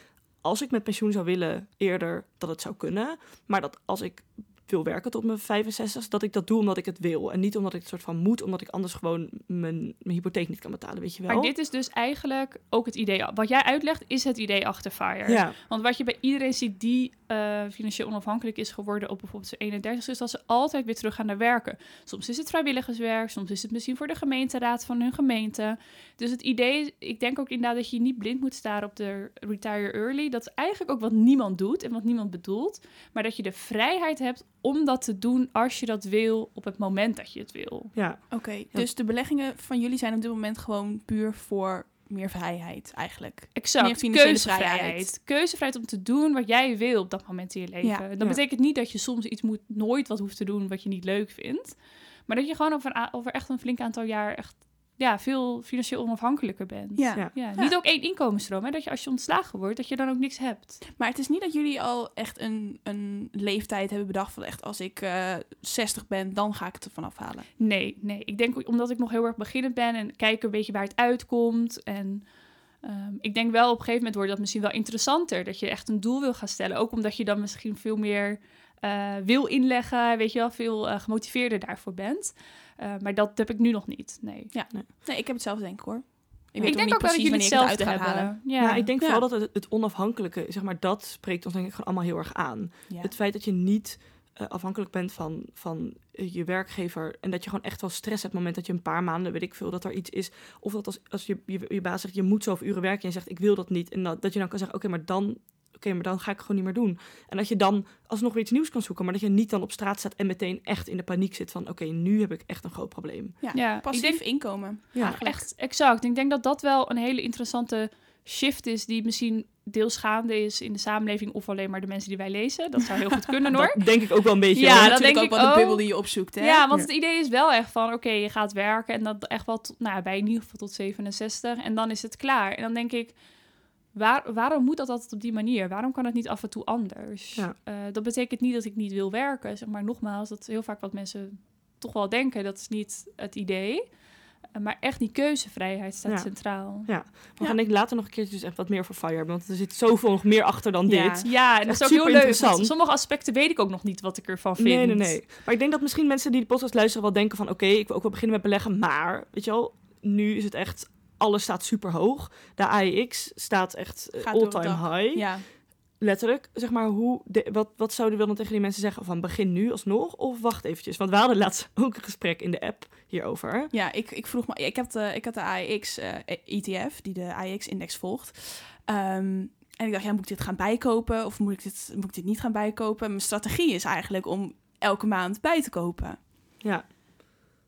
als ik met pensioen zou willen eerder, dat het zou kunnen. Maar dat als ik wil werken tot mijn 65, dat ik dat doe omdat ik het wil. En niet omdat ik het soort van moet, omdat ik anders gewoon mijn, mijn hypotheek niet kan betalen, weet je wel. Maar dit is dus eigenlijk ook het idee. Wat jij uitlegt, is het idee achter FIRE. ja, Want wat je bij iedereen ziet die eh, financieel onafhankelijk is geworden op bijvoorbeeld zijn 31 is dat ze altijd weer terug gaan naar werken. Soms is het vrijwilligerswerk, soms is het misschien voor de gemeenteraad van hun gemeente. Dus het idee, ik denk ook inderdaad dat je niet blind moet staren op de retire early. Dat is eigenlijk ook wat niemand doet en wat niemand bedoelt. Maar dat je de vrijheid hebt om dat te doen als je dat wil op het moment dat je het wil. ja, Oké, dus de beleggingen van jullie zijn op dit moment gewoon puur voor meer vrijheid eigenlijk. Meer Exact, financiële keuzevrijheid. vrijheid. Keuzevrijheid om te doen wat jij wil op dat moment in je leven. Ja. Dat Ja. betekent niet dat je soms iets moet, nooit wat hoeft te doen wat je niet leuk vindt. Maar dat je gewoon over, over echt een flink aantal jaar echt ja, veel financieel onafhankelijker bent. Ja. Ja. Ja, niet ook één inkomensstroom. Hè? Dat je als je ontslagen wordt, dat je dan ook niks hebt. Maar het is niet dat jullie al echt een, een leeftijd hebben bedacht van echt als ik eh 60 ben, dan ga ik het ervan afhalen. Nee, nee. Ik denk omdat ik nog heel erg beginnend ben en kijk een beetje waar het uitkomt. En ehm, ik denk wel op een gegeven moment wordt dat misschien wel interessanter. Dat je echt een doel wil gaan stellen. Ook omdat je dan misschien veel meer eh, wil inleggen. Weet je wel, veel eh, gemotiveerder daarvoor bent. Eh, maar dat heb ik nu nog niet. Nee. Nee, ik heb hetzelfde denk ik hoor. Ik, weet denk ook wel dat jullie het uit ga hebben. halen. Ja, Ja, ik denk Ja. vooral dat het, het onafhankelijke, zeg maar, dat spreekt ons denk ik gewoon allemaal heel erg aan. Ja. Het feit dat je niet eh, afhankelijk bent van, van eh, je werkgever en dat je gewoon echt wel stress hebt op het moment dat je een paar maanden, weet ik veel, dat er iets is. Of dat als, als je, je, je baas zegt, je moet zoveel uren werken en je zegt, ik wil dat niet. En dat, dat je dan kan zeggen, oké, maar dan... Oké, maar dan ga ik het gewoon niet meer doen. En dat je dan alsnog weer iets nieuws kan zoeken, maar dat je niet dan op straat staat en meteen echt in de paniek zit van, oké, nu heb ik echt een groot probleem. ja. Ja, passief inkomen. Ja, eigenlijk. Echt, exact. Ik denk dat dat wel een hele interessante shift is... die misschien deels gaande is in de samenleving... of alleen maar de mensen die wij lezen. Dat zou heel goed kunnen, hoor. Dat denk ik ook wel een beetje. Ja, hoor. dat denk ook ik wel de bubbel ook. die je opzoekt. Hè? Ja, want Ja. het idee is wel echt van, oké, je gaat werken en dat echt wel, tot, nou, bij in ieder geval tot 67 en dan is het klaar. En dan denk ik, waar, waarom moet dat altijd op die manier? Waarom kan het niet af en toe anders? Ja. Eh, dat betekent niet dat ik niet wil werken, zeg maar nogmaals, dat is heel vaak wat mensen toch wel denken, dat is niet het idee. Eh, maar echt die keuzevrijheid staat Ja. centraal. We Ja. gaan denk ik later nog een keertje dus echt wat meer voor Fire want er zit zoveel nog meer achter dan dit. Ja, en dat is ook heel leuk. Sommige aspecten weet ik ook nog niet wat ik ervan vind. Nee, nee, nee. Maar ik denk dat misschien mensen die de podcast luisteren wel denken van... oké, ik wil ook wel beginnen met beleggen, maar... weet je wel, nu is het echt... alles staat super hoog. De AEX staat echt eh, all-time high. Ja. Letterlijk. Zeg maar, hoe de- wat, wat zouden we dan tegen die mensen zeggen? Van begin nu alsnog of wacht eventjes? Want we hadden laatst ook een gesprek in de app hierover. Ja, ik, ik vroeg me. Ik, heb de, ik had de AEX eh, ETF, die de AEX-index volgt. Ehm, en ik dacht, ja, moet ik dit gaan bijkopen of moet ik dit, moet ik dit niet gaan bijkopen? Mijn strategie is eigenlijk om elke maand bij te kopen. Ja,